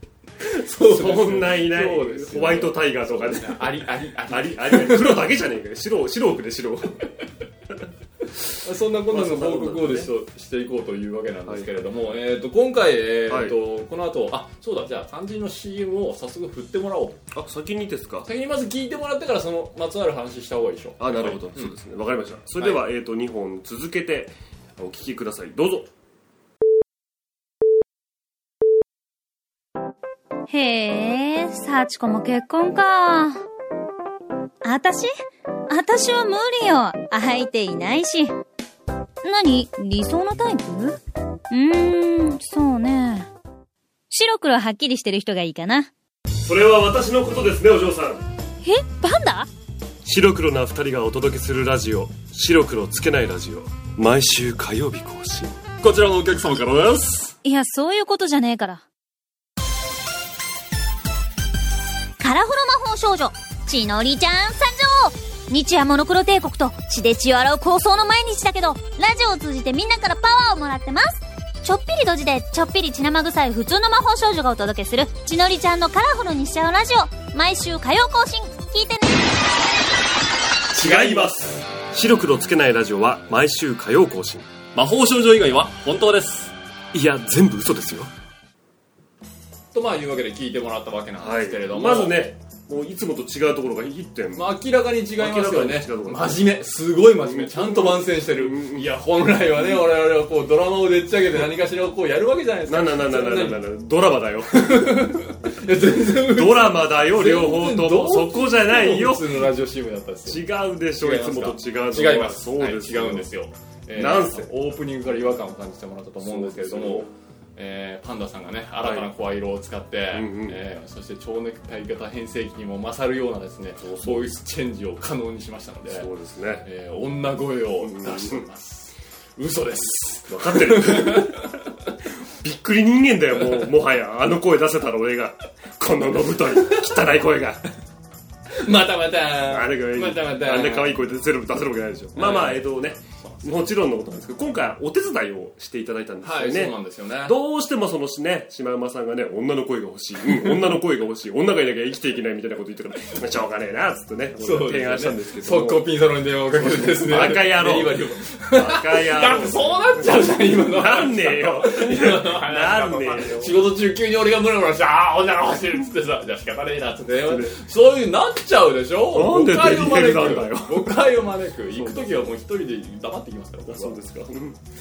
そうですよそんないない、そうですホよワイトタイガーとかねありありありありあ り黒だけじゃねえかよ白白奥で白そんなこんなの報告をですと、していこうというわけなんですけれども、えー、と今回、えーとこの後あそうだじゃあ肝心の CM を早速振ってもらおうあ先にですか先にまず聞いてもらってからそのまつわる話した方がいいでしょあなるほど、そうですねわかりましたそれでは、えっ、と2本続けてお聞きくださいどうぞへえ、幸子も結婚か。あたしあたしは無理よ。相手いないし。何理想のタイプうーん、そうね。白黒はっきりしてる人がいいかな。それは私のことですねお嬢さんえパンダ白黒な2人がお届けするラジオ白黒つけないラジオ毎週火曜日更新こちらのお客様からですいや、そういうことじゃねえから。カラフロ魔法少女、ちのりちゃん参上日夜モノクロ帝国と血で血を洗う構想の毎日だけど、ラジオを通じてみんなからパワーをもらってますちょっぴりドジでちょっぴり血生臭い普通の魔法少女がお届けする、ちのりちゃんのカラフルにしちゃうラジオ、毎週火曜更新、聞いてね違います白黒つけないラジオは毎週火曜更新う魔法少女以外は本当ですいや全部嘘ですよとまあいうわけで聞いてもらったわけなんですけれども、まずねもういつもと違うところが1点、まあ、明らかに違いますよ明らねかに違うところ真面目すごい真面目ちゃんと番宣してるうんいや本来はね我々はこうドラマをでっち上げて何かしらをこうやるわけじゃないですかなんなんなんなんなんなんなんドラマだ よいや全然ドラマだよ両方全然とどもうそこじゃないよ普通のラジオ CM だったんです違ようでしょいつもと違うのは違いますそうですよ、はい違うんですよ、えなんせオープニングから違和感を感じてもらったと思うんですけれどそうもですよえーパンダさんがね新たな声色を使って、うんうんえーそして蝶ネクタイ型変声機にも勝るようなですねボイスチェンジを可能にしましたのでそうですねえー女声を出しております、嘘です分かってる びっくり人間だよもうもはやあの声出せたら俺がこのの太い汚い声がまたまたあれがいいまたまたあんな可愛い声でゼロ出せるわけないでしょ、まあまあえっとねもちろんのことなんですけど今回お手伝いをしていただいたんですよはい、ね、そうなんですよねどうしてもそのね、島山さんがね、女の声が欲しい、 うん、女の声が欲しい、女がいなきゃ生きていけないみたいなこと言ってから、まあしょうがねえな、つってね、そうですね提案したんですけども。速攻ピンサロンに電話をかけてですねバカ野郎デリバリーをバカ野郎だってそうなっちゃうじゃん今のなんねえよ。ななんねえよ。仕事中急に俺がムラムラしてああ女が欲しいっつってさじゃあ仕方ねえなっつって電話そういうなっちゃうでしょなんで誤解を招くデリヘルなんだよ誤解を招く行く時はもう一人で黙ってきますから僕はそうですか。